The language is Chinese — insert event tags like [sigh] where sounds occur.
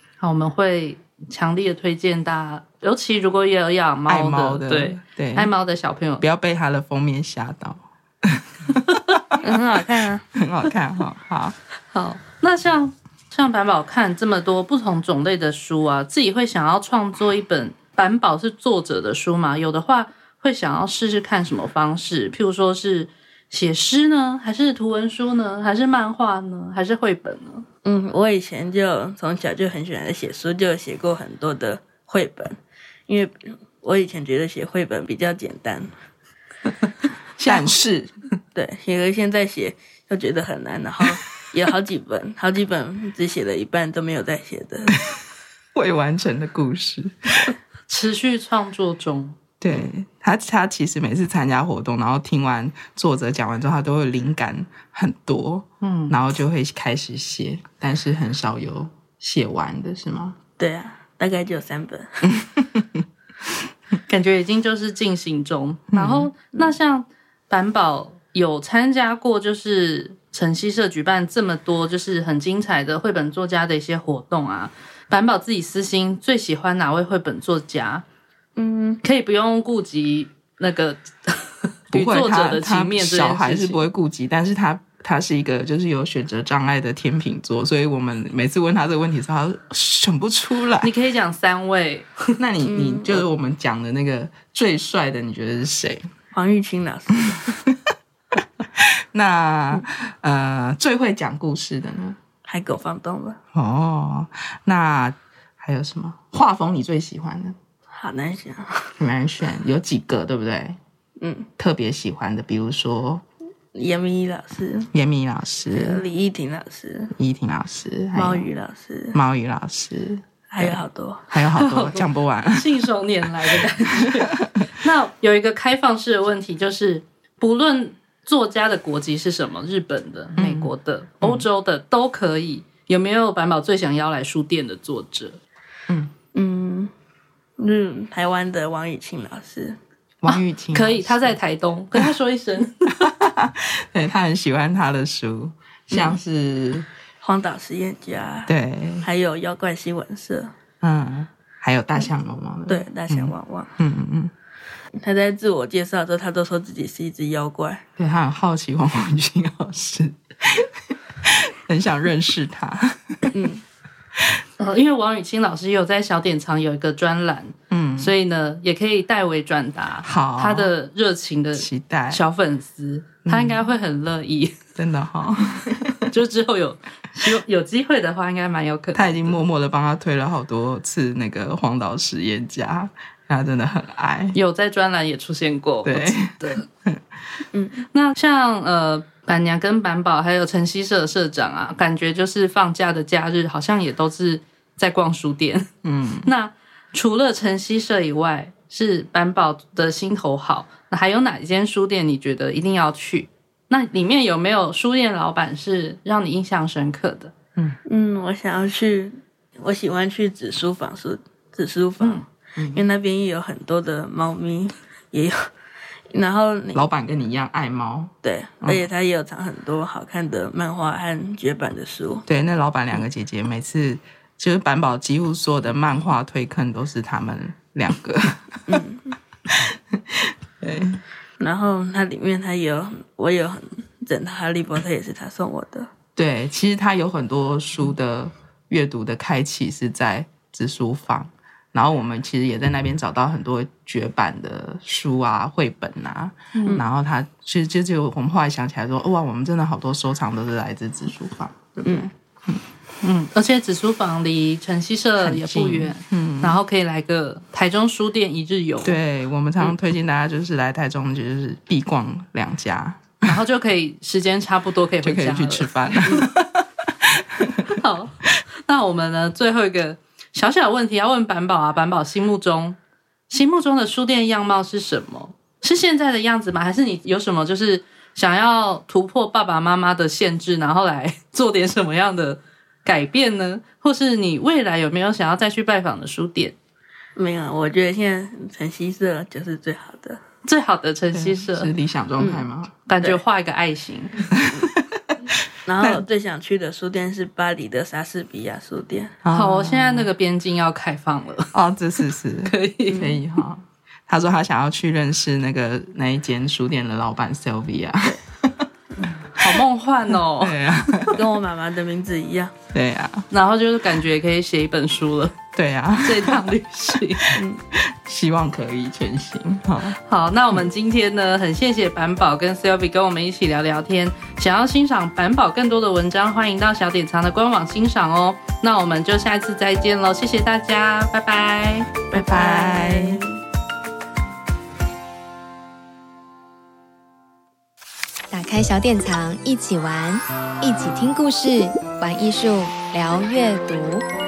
好，我们会强烈推荐大家，尤其如果也有养爱猫猫的的，对对，爱猫的小朋友不要被它的封面吓到，很好看啊，很好看哈、好， [laughs] 好，那像像板宝看这么多不同种类的书啊，自己会想要创作一本板宝是作者的书吗？有的话会想要试试看什么方式，譬如说是写诗呢，还是图文书呢，还是漫画呢，还是绘本呢？嗯，我以前就从小就很喜欢写书，就有写过很多的绘本，因为我以前觉得写绘本比较简单，但是对，写了现在写又觉得很难，然后有好几本，好几本只写了一半都没有再写的。未完成的故事。持续创作中。对他，他其实每次参加活动，然后听完作者讲完之后，他都会灵感很多，嗯，然后就会开始写，但是很少有写完的，是吗？对啊，大概就有三本。 [laughs] 感觉已经就是进行中。然后，那像板宝有参加过，就是晨曦社举办这么多就是很精彩的绘本作家的一些活动啊。板宝自己私心最喜欢哪位绘本作家？嗯，可以不用顾及那个 [laughs] 不与会，作者他的情他面这小孩件事是不情。会顾及，但是他他是一个就是有选择障碍的天秤座，所以我们每次问他这个问题的时候，他都选不出来。你嗯可以讲三位， [laughs] 那你你就是我们讲的那个最帅的，你觉得是谁？黄玉清老师，那嗯呃，最会讲故事的呢？海狗房东吧，哦，那还有什么画风你最喜欢的？好难想。很难选，有几个对不对？嗯，特别喜欢的，比如说严明一老师、严明老师、嗯李义婷老师、依婷老师、还有猫鱼老师，猫鱼老师，还有好多。还有好 [laughs] 多讲不完。信手拈来的感觉。 [laughs] 那有一个开放式的问题，就是不论作家的国籍是什么，日本的、美国嗯的、欧洲的都可以。有没有板宝最想邀来书店的作者？嗯，嗯，台湾的王雨庆老师，王玉 [laughs] 清、可以，他在台东，跟他说一 [laughs] 声。对他很喜欢他的书，嗯像是、荒岛实验家，对，还有妖怪新闻社，嗯，还有大象毛毛的，对，大象旺旺。嗯嗯嗯，他在自我介绍的时候，他都说自己是一只妖怪。对他很好奇王文清老师， [laughs] 很想认识他。呃，因为王雨清老师也有在小典藏有一个专栏，嗯，所以呢，也可以代为转达好他的热情的期待，小粉丝，他应该会很乐意。真的哈、[laughs] 嗯就之后有有有机会的话，应该蛮有可能。他已经默默的帮他推了好多次那个荒岛实验家，他真的很爱。有在专栏也出现过，对我 [laughs] 记得。嗯，那像呃板娘跟板宝还有晨曦社的社长啊，感觉就是放假的假日好像也都是在逛书店。嗯， [laughs] 那除了晨曦社以外，是板宝的心头好，那还有哪一间书店你觉得一定要去？那里面有没有书店老板是让你印象深刻的？嗯，我想要去，我喜欢去紫书坊书紫书嗯坊，因为那边也有很多的猫咪，也有，然后你老板跟你一样爱猫，对，嗯而且它也有藏很多好看的漫画和绝版的书。对，那老板两个姐姐每次就是板宝几乎所有的漫画推坑都是他们两个。 [laughs] 对，然后它里面它也有，我也有很整套《哈利波特》也是他送我的。对，其实他有很多书的阅读的开启是在紫书坊，然后我们其实也在那边找到很多绝版的书啊、绘本啊，然后他其实就就我们后来想起来说，哇，我们真的好多收藏都是来自紫书坊，嗯，而且紫书房离晨曦社也不远，嗯，然后可以来个台中书店一日游，，对我们常常推荐大家就是来台中就是必逛两家，然后就可以时间差不多可以就回可家以了。嗯去 [laughs] 吃饭。好，那我们呢最后一个小小的问题要问板宝啊，板宝心目中心目中的书店样貌是什么？是现在的样子吗？还是你有什么就是想要突破爸爸妈妈的限制，然后来做点什么样的改变呢？或是你未来有没有想要再去拜访的书店？没有，我觉得现在晨曦社就是最好的。最好的晨曦社是理想状态吗？感觉画一个爱心，然后我最想去的书店是巴黎的莎士比亚书店。好，我啊现在那个边境要开放了，哦，这是是 [laughs] 可以。可以哈。他说他想要去认识那个那一间书店的老板 Sylvia。好梦幻哦！ [laughs] 对啊，跟我妈妈的名字一样。对啊，然后就是感觉也可以写一本书了， [laughs] 对啊，这趟旅行。 [laughs] 希望可以成行。好，好，那我们今天呢，很谢谢板宝跟 Sylvie 跟我们一起聊聊天。想要欣赏板宝更多的文章，欢迎到小典藏的官网欣赏哦。那我们就下一次再见喽，谢谢大家，拜拜。拜拜。打开小典藏，一起玩，一起听故事，玩艺术，聊阅读。